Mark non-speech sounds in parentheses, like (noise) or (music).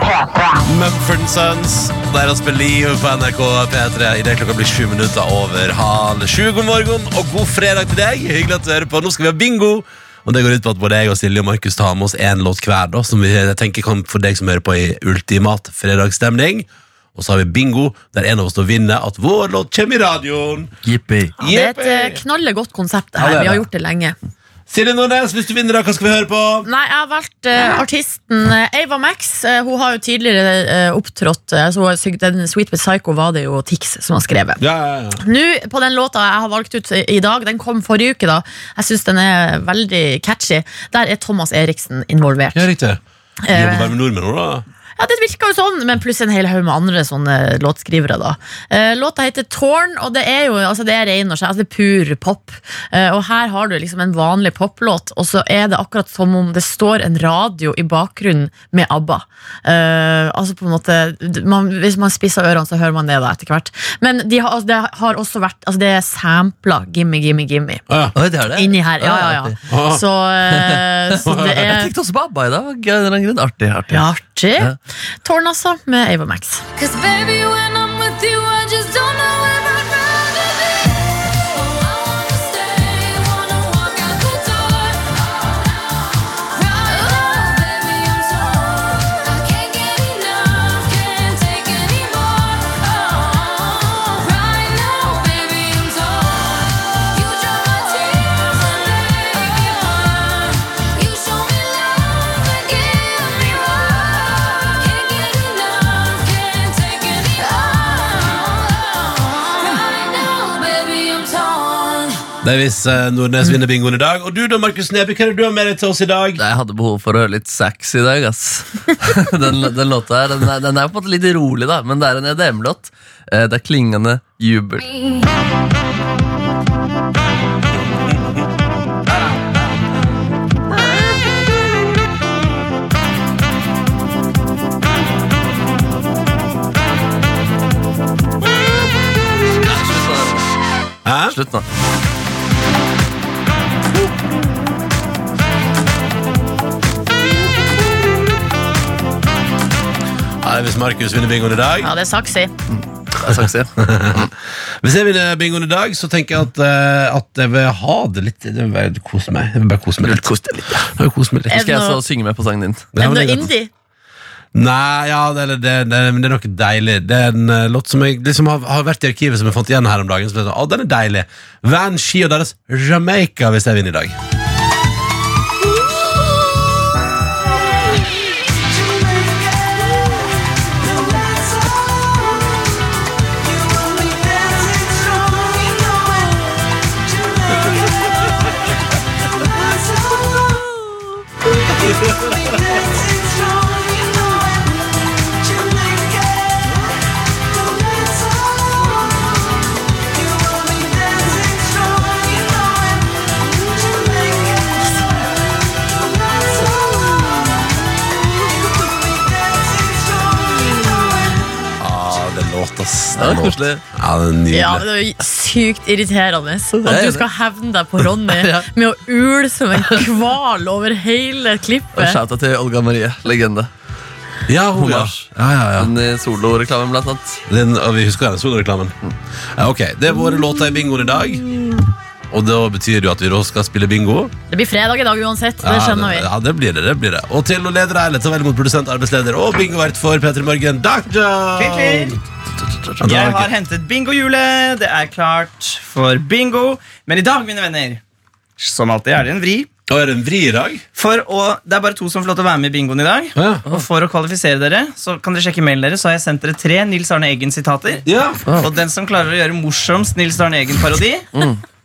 Mumford Sons, deres Believe på NRK P3 Idet klokka blir sju minutter over halv sju. God morgen og god fredag til deg. Hyggelig at du hører på. Nå skal vi ha bingo. Og det går ut på at både jeg og Silje og Markus tar med oss én låt hver, da, som vi jeg tenker kan for deg som hører på i ultimat fredagsstemning. Og så har vi bingo, der en av oss da vinner at vår låt kommer i radioen. Jippi. Det er et eh, Jeppe. knallegodt konsept. det Ja, det her er Vi har det. gjort det lenge. Silje Nordnes, hvis du vinner, da, hva skal vi høre på? Nei, jeg har valgt eh, artisten eh, Ava Max. Eh, hun har jo tidligere eh, opptrådt eh, så hun har syng- Den Sweet But Psycho var det jo Tix som har skrevet. Ja, ja, ja. Nå, på den låta jeg har valgt ut i dag, den kom forrige uke, da. Jeg syns den er veldig catchy. Der er Thomas Eriksen involvert. Eh, ja riktig. Du jobber bare med nordmenn nå, da? Ja, Det virka jo sånn, men pluss en hel haug med andre sånne låtskrivere. da Eh, Låta heter Tårn, og det er jo altså det er ren og skjær, altså det er pur pop. Eh, og her har du liksom en vanlig poplåt, og så er det akkurat som om det står en radio i bakgrunnen med ABBA. Eh, altså på en måte d- man, Hvis man spisser ørene, så hører man det da etter hvert. Men de har, altså, det har også vært Altså det er sampla Gimme, gimme, gimme Ah, ja. Oi, det er det. inni her. Ja, ja, ja. Ah. Så, eh, så det Jeg er tenkte også på ABBA i dag. av en eller annen grunn. Artig. artig artig. Ja. Tårn, altså, med Ava Max. Cause baby, when I'm with you, I just don't know where I'd rather be. Oh, I wanna stay, wanna walk out the door. Right now, baby, I'm so on. I can't get enough, can't take anymore. Oh, right now, baby, I'm so on. You dry my tears and make me warm. You show me love and give me more. Can't get enough, can't take any Right now, baby, I'm torn. Det er hvis eh, Nordnes vinner bingoen i dag. Og du da, Markus Neby, hva er det du har med deg til oss i dag? Nei, Jeg hadde behov for å høre litt sax i dag, ass. (laughs) den, den låta her, den er, den er på en måte litt rolig, da, men det er en EDM-låt. Eh, Det er klingende jubel. Hæ? Slutt nå. Nei, hvis Markus vinner bingoen i dag. Ja, det er saksy. Det er sax igjen. (laughs) Hvis jeg vinner bingoen i dag, så tenker jeg at, eh, at jeg vil ha det litt. Jeg vil bare kose meg. Jeg vil bare kose meg litt. Jeg vil kose meg litt. Er det Skal jeg noe- så synge med på sangen din? Ja, Er men det det noe er greit. indie? Nei, ja, det, det, det, det, men det er noe deilig. Det er en eh, låt som jeg liksom har, har vært i arkivet som jeg fant igjen her om dagen. Som jeg sa, å, den er deilig. Van Ski og deres Jamaica hvis jeg vinner i dag. Ja, det er låt, ass. Ja, Det er låt. koselig. Ja, det er nydelig. Ja, det er jo sykt irriterende at er du det. skal hevne deg på Ronny Ja. med å ule som en kval over hele Og klippet. Shouta til Olga Marie, legende. Ja, hun, ja. Hommage. ja, ja, ja. Hun i soloreklamen, blant annet. Den, og vi husker den soloreklamen. Ja, ok, det er våre låter i bingoen i dag. Og da betyr det jo at vi da skal spille bingo. Det blir fredag i dag uansett, det Ja, skjønner vi. Ja, det blir det, det blir det. Og til å lede deg litt, ta vel imot produsent, arbeidsleder og bingovert for Petter Morgen, Dr. Jeg har hentet bingohjulet. Det er klart for bingo. Men i dag, mine venner, som alltid er det en vri. Og er det en vri i dag? For å, det er bare to som får lov til å være med i bingoen i dag. Ja. Og for å kvalifisere dere, så kan dere sjekke mailen deres, så har jeg sendt dere tre Nils Arne Eggen-sitater. Ja. Mm. Og den som klarer å gjøre morsomst Nils Arne Eggen-parodi,